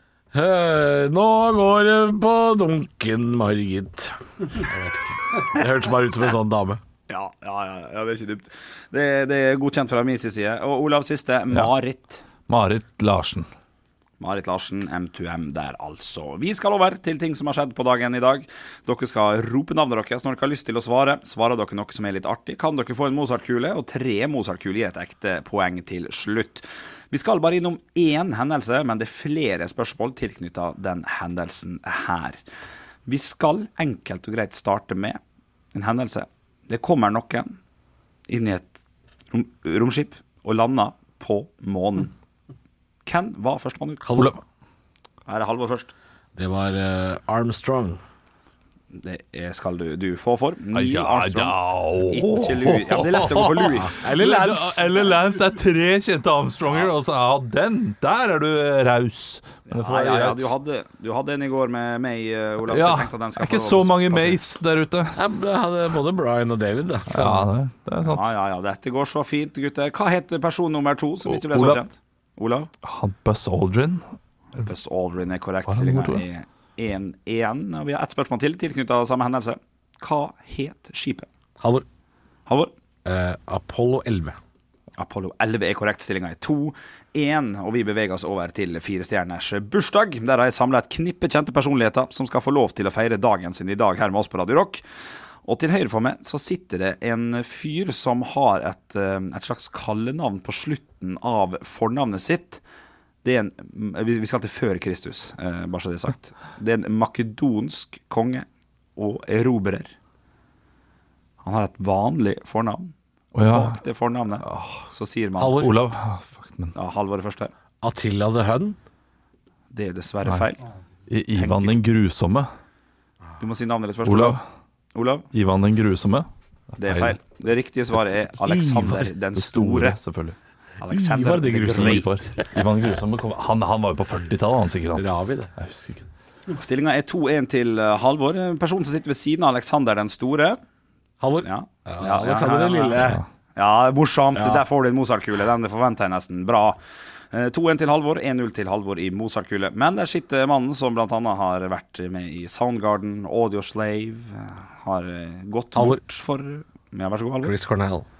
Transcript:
Eh, nå går det på dunken, Margit. Jeg vet ikke. Det hørtes bare ut som en sånn dame. Ja, ja, ja, ja, det er ikke dumt. Det, det er godkjent fra min side. Og Olav siste, Marit. Marit Larsen. Marit Larsen, M2M der altså. Vi skal over til ting som har skjedd på dagen i dag. Dere skal rope navnet deres når dere har lyst til å svare. Svarer dere noe som er litt artig, kan dere få en Mozart-kule, og tre Mozart-kuler gir et ekte poeng til slutt. Vi skal bare innom én hendelse, men det er flere spørsmål tilknytta den hendelsen her. Vi skal enkelt og greit starte med en hendelse. Det kommer noen inn i et rom romskip og lander på månen. Hvem var førstemann ut? Olav. Her er Halvor først. Det var eh, Armstrong. Det er- skal du, du få for. Neil Ja, Armstrong. da. Ikke Louis. Ja, men det er lett å gå for Louis. Eller Lance. eh, Eller Lance. Det er tre kjente Armstronger, og så ja, den! Der er du raus. Men det får Ja, ja, være ja, greit. du, hadde, du hadde en i går med meg, eh, Olav. ja, så jeg tenkte at den det skal er ikke få så lov å mange passe. Mays der ute. Jeg hadde både Brian og David, da. Så. Ja, det, det er sant. Ja, ja, ja, dette går så fint, gutter. Hva heter person nummer to som ikke ble så Olav. kjent? Olav? Han Buzz Aldrin. Buzz Aldrin er korrekt. Hva er Stillinga nummer to, er 1-1. Og Vi har ett spørsmål til tilknytta samme hendelse. Hva het skipet? Halvor. Halvor? Eh, Apollo 11. Apollo 11 er korrekt. Stillinga er 2-1, og vi beveger oss over til fire stjerners bursdag. Der har jeg samla et knippe kjente personligheter som skal få lov til å feire dagen sin i dag her med oss på Radio Rock. Og til høyre for meg så sitter det en fyr som har et, eh, et slags kallenavn på slutten av fornavnet sitt. Det er en, vi vi skal til før Kristus, eh, bare så det er sagt. Det er en makedonsk konge og erobrer. Han har et vanlig fornavn. Å ja. Bak det fornavnet så sier man Halvor. Olav. Ah, fuck, men. ja, Halvor det første. Attila the Hun. Det er dessverre feil. I- Ivan den grusomme. Du må si navnet ditt først. Olav. Olav, Ivan den grusomme. det er feil. Det riktige svaret er Alexander Ivar den store. Selvfølgelig. Alexander Ivar det the grusomme. Great. Ivar. Ivan den grusomme kom, han, han var jo på 40-tallet, han sikkert. Han. Ravi, det. Jeg husker ikke. Stillinga er 2-1 til eh, Halvor. Personen som sitter ved siden av Alexander den store. Halvor. Ja, ja, ja, Alexander den ja, ja. lille. Ja, morsomt. Der får du en Mozart-kule. Den det forventer jeg nesten. Bra. Eh, 2-1 til Halvor, 1-0 til Halvor i Mozart-kule. Men der sitter mannen som bl.a. har vært med i Soundgarden, Audio Slave, eh, har eh, gått Halvor. bort for ja, Vær så god, Halvor. Chris Cornell.